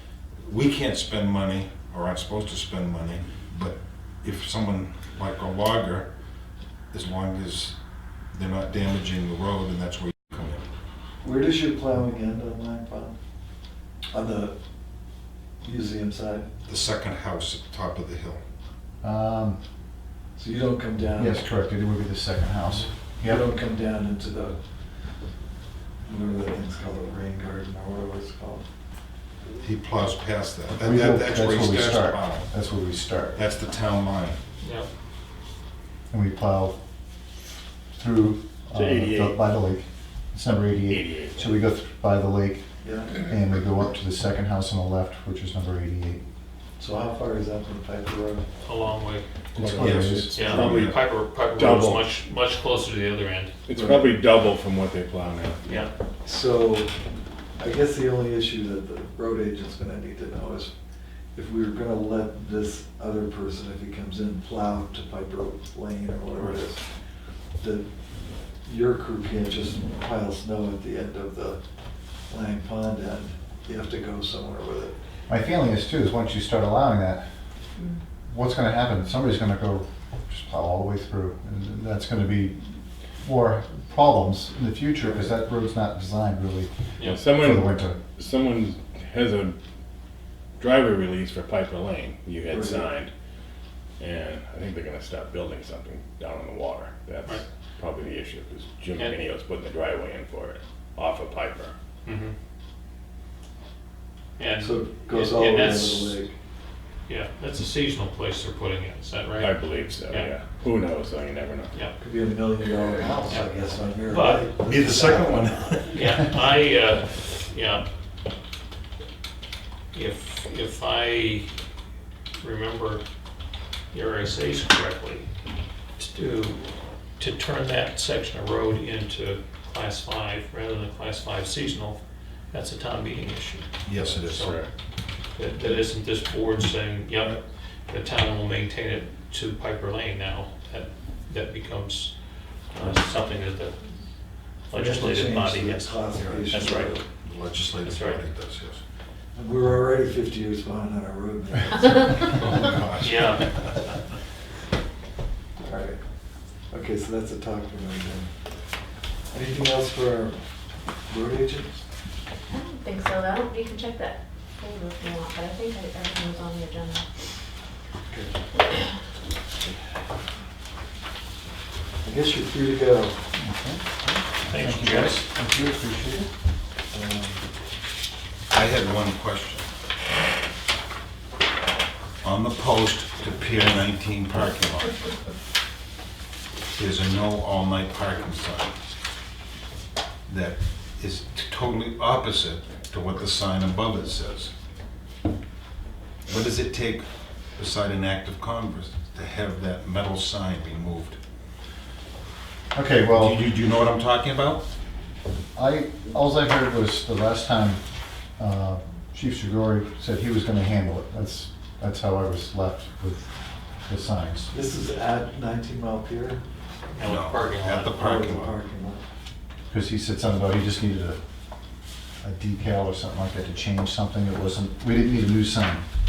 we can't spend money, or aren't supposed to spend money, but if someone, like a logger, as long as they're not damaging the road, then that's where you come in. Where does your plowing end on Lang Pond? On the museum side? The second house at the top of the hill. Um, So you don't come Um, down? yes, correct, it would be the second house. You Yep. don't come down into the, whatever that thing's called, the rain garden or whatever it's called? He plows past that. That- We go- that- That's where he we starts start. plowing. That's where we start, That's the town line. Yeah, and we plow through. To uh, 88. By the lake, it's number eighty-eight. 88, So we go th- by the lake, Yeah? and we go up to the second house on the left, which is number eighty-eight. So how far is that from the Piper Road? a long way. It's Yes, quite a it's- ways. Yeah, Probably- Piper, Piper Road's Double. much, much closer to the other end. It's probably double from what they plow now. Yeah. So I guess the only issue that the road agent's gonna need to know is if we were gonna let this other person, if he comes in, plow to Piper Lane or whatever it is, that your crew can't just pile snow at the end of the Lang Pond end. You have to go somewhere with it. My feeling is too, is once you start allowing that, what's gonna happen? Somebody's gonna go just plow all the way through, and that's gonna be more problems in the future, because that road's not designed really for the Yeah. Someone, winter. someone has a driver release for Piper Lane you had Right. signed. And I think they're gonna stop building something down in the water. That's Right. probably the issue, because Jim And- McNeil's putting the driveway in for it, off of Piper. Mhm. And, So it goes and- all the and way to that's- the lake. Yeah, that's a seasonal place they're putting it, is that I right? believe so, Yeah. yeah. Who knows, though, you never know. Yeah, Could be a million dollar house, I guess, on your But- lake. Be the second one. yeah, I, uh, yeah. If, if I remember the RSA's correctly, to, to turn that section of road into class five rather than class five seasonal, that's a town meeting issue. Yes, it is. So- That, that isn't this board saying, yep, the town will maintain it to Piper Lane now, that, that becomes uh, something that the legislative body Change the has. classification. That's right. The Legislative That's right. body does, yes. And We're already 50 years behind on our road. maintenance. Oh, gosh. Yeah, All right. Okay, so that's a talk for another day. Anything else for our road agent? I don't think so, though. You can check that folder if you want, but I think that everything was on the agenda. Okay. I guess you're free to go. thanks, you guys. Thank you, appreciate it. Um, I had one question. On the post to Pier 19 parking lot, there's a no all-night parking sign that is totally opposite to what the sign above it says. What does it take beside an act of Congress to have that metal sign removed? Okay, Do well. you, do you know what I'm talking about? I, alls I heard was the last time uh, Chief Shigori said he was gonna handle it. That's, that's how I was left with the signs. This is at 19 Mile Pier? Now with the parking At the lot. parking Oh, lot. Parking lot. Because he said something about he just needed a, a decal or something like that to change something. It wasn't, we didn't need a new sign.